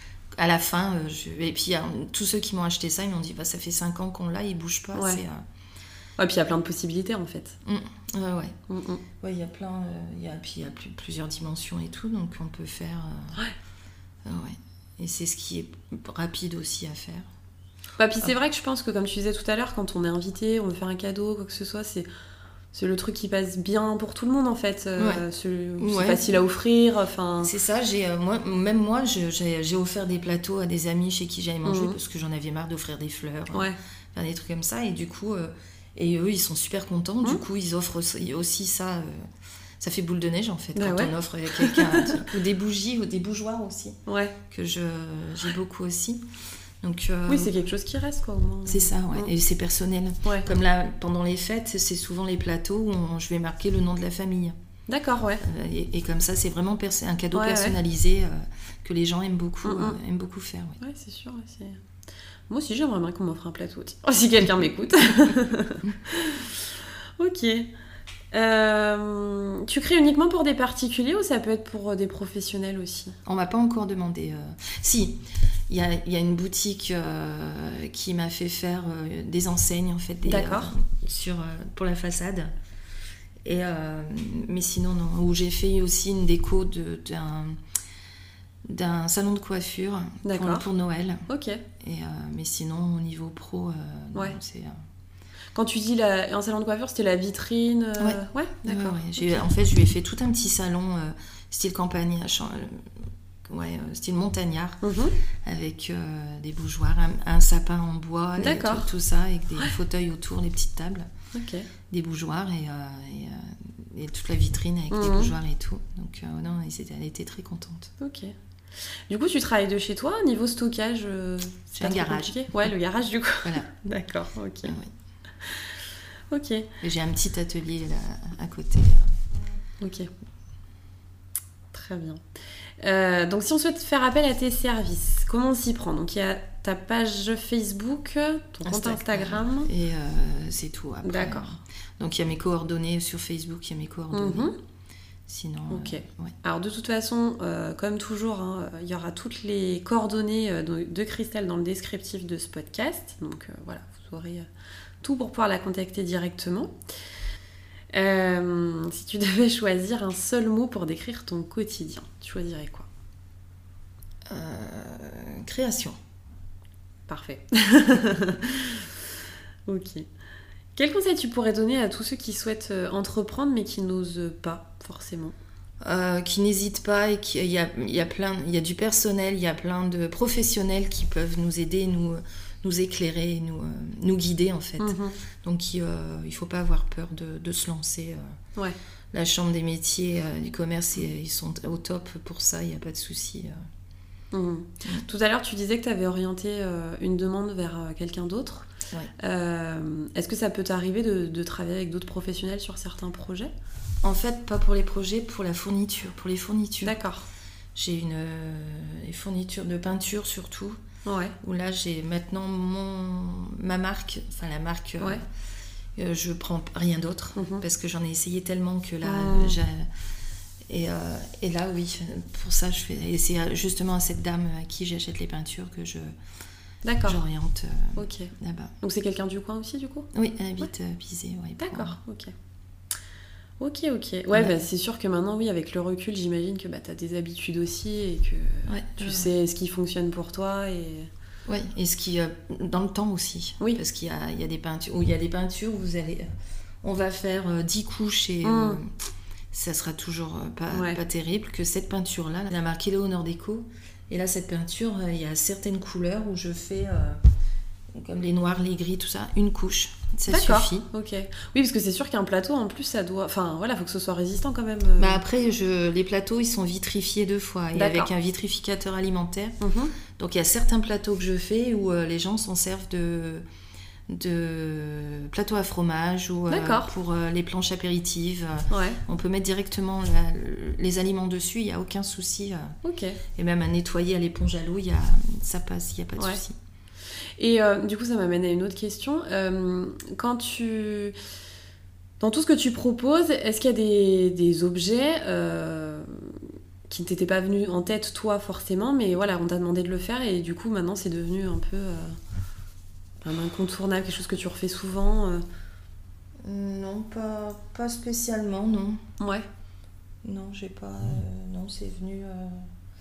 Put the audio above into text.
à la fin. euh, je- Et puis euh, tous ceux qui m'ont acheté ça, ils m'ont dit bah, ça fait 5 ans qu'on l'a, il bouge pas. Ouais. c'est, euh, Ouais, puis il y a plein de possibilités en fait. ouais, ouais. Mm, mm. Ouais, il y a plein, euh, il y a, puis il y a plus- plusieurs dimensions et tout, donc on peut faire. euh, Ouais. euh, ouais. Et c'est ce qui est rapide aussi à faire. Bah, Ah. puis c'est vrai que je pense que, comme tu disais tout à l'heure, quand on est invité, on veut faire un cadeau, quoi que ce soit, c'est. C'est le truc qui passe bien pour tout le monde en fait. Euh, C'est c'est Ouais. facile à offrir. Enfin, C'est ça, j'ai euh, moi, même moi, je- j'ai j'ai offert des plateaux à des amis chez qui j'allais manger Mhm. parce que j'en avais marre d'offrir des fleurs, euh, ouais, faire des trucs comme ça, et du coup, euh, et eux, ils sont super contents. Du Mhm. coup, ils offrent aussi, aussi ça. euh, ça fait boule de neige en fait Bah quand ouais. on offre à quelqu'un un truc. ou des bougies ou des bougeoirs aussi ouais. que je j'ai beaucoup aussi. Donc euh, Oui, c'est quelque chose qui reste quoi. au moins. c'est ça, ouais. Mhm. et c'est personnel. Ouais. Comme là, pendant les fêtes, c'est souvent les plateaux où on- je vais marquer le nom de la famille. D'accord, ouais. Euh, Et, et comme ça, c'est vraiment perso- un cadeau Ouais, ouais. personnalisé euh, que les gens aiment beaucoup, Mm, euh, aiment beaucoup faire. ouais. Ouais, c'est sûr. ouais, c'est- Moi aussi, j'aimerais bien qu'on m'offre un plateau. tiens. si quelqu'un m'écoute. ok. Euh, tu crées uniquement pour des particuliers ou ça peut être pour euh, des professionnels aussi On m'a pas encore demandé. euh, Si, il y a, il y a une boutique euh, qui m'a fait faire euh, des enseignes en fait, des, D'accord. euh, sur euh, pour la façade. Et euh, mais sinon non, où j'ai fait aussi une déco de- d'un d'un salon de coiffure pour, D'accord. pour Noël. Ok. Et, euh, mais sinon, au niveau pro, euh, non, Ouais. c'est. euh, Quand tu dis la... un salon de coiffure, c'était la vitrine. euh, Ouais. d'accord. ouais, ouais. J'ai- Ok. En fait, je lui ai fait tout un petit salon euh, style campagne, à Chan- euh, ouais, euh, style montagnard, Mhm. avec euh, des bougeoirs, un, un sapin en bois, des- D'accord. Tout, tout ça, avec des fauteuils autour, des petites tables, Ok. des bougeoirs et, euh, et, euh, et toute la vitrine avec des Mhm. bougeoirs et tout. Donc, euh, non, elle s'était- elle était très contente. Ok. Du coup, tu travailles de chez toi. Niveau stockage, euh, c'est J'ai pas un trop garage. compliqué Ouais, le garage du coup. Voilà. D'accord. Ok. Ouais. Ok. Et J'ai un petit atelier là, à côté. Ok. Très bien. Euh, donc, si on souhaite faire appel à tes services, comment on s'y prend Donc, il y a ta page Facebook, ton compte Instagram. Et euh, c'est tout. après. D'accord. Donc il y a mes coordonnées sur Facebook, il y a mes coordonnées. Mhm. Sinon, Ok. euh, ouais. Alors de toute façon, euh, comme toujours, hein, il y aura toutes les coordonnées euh, de, de Christelle dans le descriptif de ce podcast. Donc euh, voilà, vous aurez euh, tout pour pouvoir la contacter directement. Euh, si tu devais choisir un seul mot pour décrire ton quotidien, tu choisirais quoi Euh, création. Parfait. ok. Quel conseil tu pourrais donner à tous ceux qui souhaitent euh, entreprendre mais qui n'osent pas forcément Euh, qui n'hésitent pas et qui il y a, il y a plein il y a du personnel il y a plein de professionnels qui peuvent nous aider nous nous éclairer nous euh, nous guider en Mm. fait Mhm. donc il, euh, il faut pas avoir peur de, de se lancer euh. Ouais. la chambre des métiers euh, du commerce ils ils sont au top pour ça il n'y a pas de souci euh. Mhm. Tout à l'heure, tu disais que tu avais orienté euh, une demande vers euh, quelqu'un d'autre. Ouais. Euh, Est-ce que ça peut t'arriver de, de travailler avec d'autres professionnels sur certains projets en fait pas pour les projets pour la fourniture pour les fournitures D'accord. j'ai une euh, les fournitures de peinture surtout Ouais. où là j'ai maintenant mon ma marque enfin la marque euh, Ouais. euh, je prends rien d'autre Mhm. parce que j'en ai essayé tellement que là Ah. euh, j'ai- et, euh, et là oui pour ça je fais et c'est euh, justement à cette dame à qui j'achète les peintures que je D'accord. j'oriente euh, Ok. là-bas Donc c'est quelqu'un du coin aussi, du coup oui elle habite euh, Bizet ouais, pour- D'accord. Ok. Ok, ok. Ouais, Ouais. bah, c'est sûr que maintenant, oui, avec le recul, j'imagine que bah, tu as des habitudes aussi et que ouais, tu ouais. sais ce qui fonctionne pour toi. Et... Ouais, et ce qui euh, dans le temps aussi Oui. parce qu'il y a, il y a des peintures où il y a des peintures où vous allez on va faire euh, 10 couches et Mm. euh, ça sera toujours euh, pas, Ouais. pas terrible que cette peinture là la marque Eleonore Déco et là cette peinture euh, il y a certaines couleurs où je fais euh, comme les noirs les gris tout ça une couche ça D'accord. suffit Ok. Oui, parce que c'est sûr qu'un plateau, en plus, ça doit. Enfin, voilà, faut que ce soit résistant quand même. euh. bah après je, les plateaux ils sont vitrifiés deux fois et D'accord. avec un vitrificateur alimentaire Mhm. Donc il y a certains plateaux que je fais où euh, les gens s'en servent de, de plateaux à fromage ou euh, D'accord. pour euh, les planches apéritives. Euh, Ouais. On peut mettre directement la- les aliments dessus, il n'y a aucun souci. euh. Ok. Et même à nettoyer à l'éponge à l'eau, il y a- ça passe, il n'y a pas de Ouais. souci. Et euh, du coup, ça m'amène à une autre question. Euh, quand tu. Dans tout ce que tu proposes, est-ce qu'il y a des, des objets euh, qui ne t'étaient pas venus en tête, toi, forcément, mais voilà, on t'a demandé de le faire et du coup, maintenant, c'est devenu un peu. euh, un incontournable, quelque chose que tu refais souvent. euh. Non, pas, pas spécialement, non. Ouais. Non, j'ai pas. euh, non, c'est venu. euh.